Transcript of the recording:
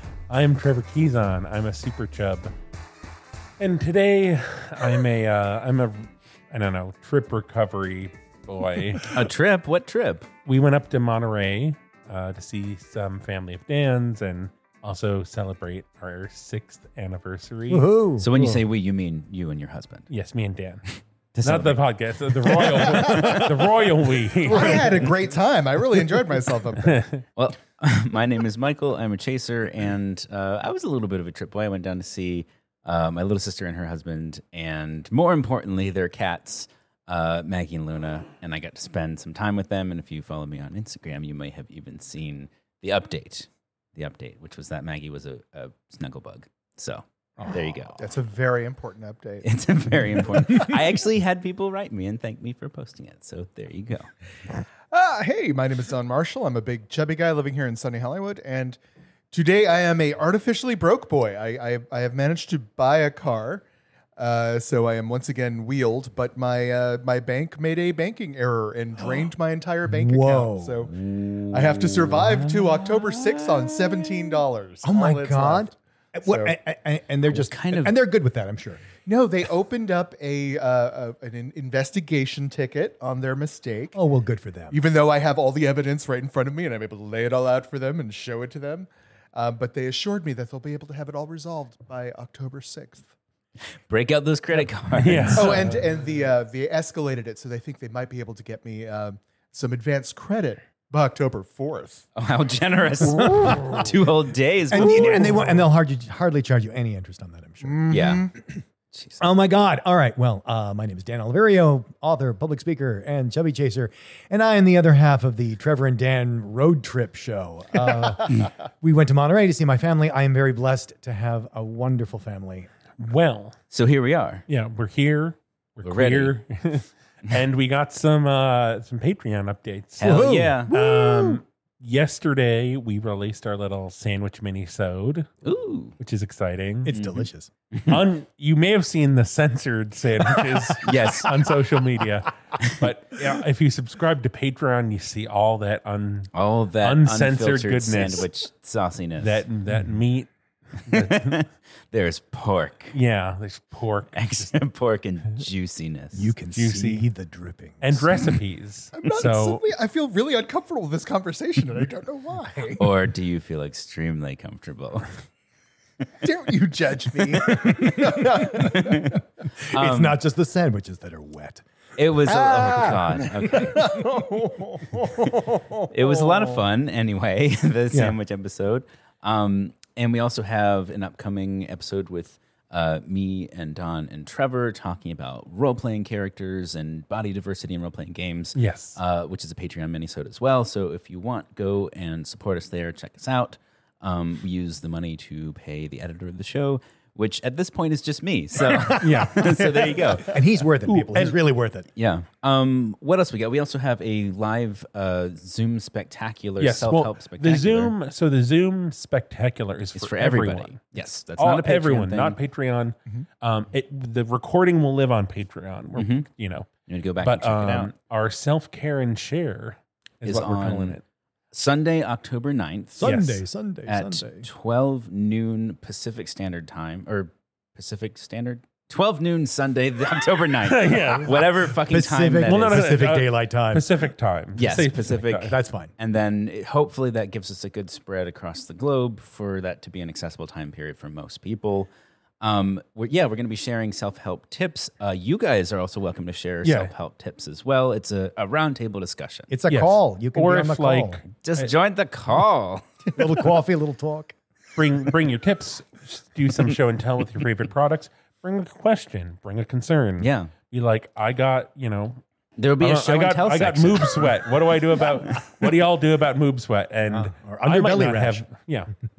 I'm Trevor Keyson. I'm a super chub, and today I'm a uh, I'm a I don't know trip recovery boy. A trip? What trip? we went up to Monterey uh, to see some family of Dan's and also celebrate our sixth anniversary. Woohoo. So when you say we, you mean you and your husband. Yes, me and Dan. To Not the podcast, the, the royal, the royal we. I had a great time. I really enjoyed myself up there. Well, my name is Michael. I'm a chaser, and uh, I was a little bit of a trip boy. I went down to see uh, my little sister and her husband, and more importantly, their cats, uh, Maggie and Luna. And I got to spend some time with them. And if you follow me on Instagram, you may have even seen the update. The update, which was that Maggie was a, a snuggle bug. So there you go. That's a very important update. It's a very important. I actually had people write me and thank me for posting it. So there you go. Ah, hey, my name is Don Marshall. I'm a big chubby guy living here in sunny Hollywood, and today I am a artificially broke boy. I I, I have managed to buy a car, uh, so I am once again wheeled. But my uh, my bank made a banking error and drained my entire bank account. So I have to survive to October 6th on seventeen dollars. Oh my god! What, So- I- I- I- and they're just kind of- and they're good with that, I'm sure. No, they opened up a, uh, a an investigation ticket on their mistake. Oh well, good for them. even though I have all the evidence right in front of me and I'm able to lay it all out for them and show it to them. Uh, but they assured me that they'll be able to have it all resolved by October 6th. Break out those credit cards. Yeah. Oh, and and the uh, they escalated it, so they think they might be able to get me uh, some advance credit by October 4th. Oh, how generous. Two whole days. and, before. and they won't, and they'll hardly hardly charge you any interest on that, I'm sure. yeah. Jeez. Oh my God! All right. Well, uh, my name is Dan Oliverio, author, public speaker, and chubby chaser, and I am the other half of the Trevor and Dan road trip show. Uh, we went to Monterey to see my family. I am very blessed to have a wonderful family. Well, So here we are. yeah, we're here. We're, We're ready. queer. and we got some uh, some Patreon updates. Hell Woohoo. yeah. Um, yesterday we released our little sandwich mini sode, Ooh. which is exciting. It's delicious. On you may have seen the censored sandwiches Yes. on social media, but yeah, if you subscribe to Patreon, you see all that un All that Uncensored unfiltered goodness. sandwich sauciness. that that meat. There's pork. Yeah, there's pork Extra pork and juiciness. You can Juicy. see the dripping. and recipes. I'm not so suddenly, I feel really uncomfortable with this conversation, and I don't know why. or do you feel extremely comfortable? don't you judge me? it's not just the sandwiches that are wet. It was, oh God. Okay. it was a lot of fun anyway, the sandwich episode. Um, and we also have an upcoming episode with uh, me and Don and Trevor talking about role playing characters and body diversity in role playing games. Yes. Uh, which is a Patreon minisode as well. So if you want, go and support us there. Check us out. Um, we use the money to pay the editor of the show, which at this point is just me. So yeah, so there you go. And he's worth it, people. He's really worth it. Yeah. Um, what else we got? We also have a live uh, Zoom spectacular yes. self Well, help spectacular. the Zoom. So the Zoom spectacular is is for, for everybody. everyone. Yes, that's All, not a Patreon everyone, thing. not Patreon. Um, it the recording will live on Patreon. We're, You know, You need to go back but and check it um, out. our self care and share is, Is what we're on calling it. Sunday, October 9th Sunday, Yes. Sunday, at Sunday. 12 noon Pacific Standard Time or Pacific Standard 12 noon Sunday, October 9th. Yeah. Whatever fucking time Pacific, that Well, no, is. no, no, Pacific uh, Daylight Time. Pacific time. Yes, Say Pacific. time. That's fine. And then it- hopefully that gives us a good spread across the globe for that to be an accessible time period for most people. Um, we're, yeah, we're going to be sharing self help tips. Uh, you guys are also welcome to share Yeah. self help tips as well. It's a, a roundtable discussion. It's a Yes. call. You can or be on if the call. like Just join the call. little coffee, a little talk. bring bring your tips, do some show and tell with your favorite products. Bring a question, bring a concern. Yeah. be like, I got you know There will be I a don't- show I got, and tell I got moob sweat. What do I do about? what do y'all do about moob sweat? And Uh, or I might underbelly not rash. have. Yeah,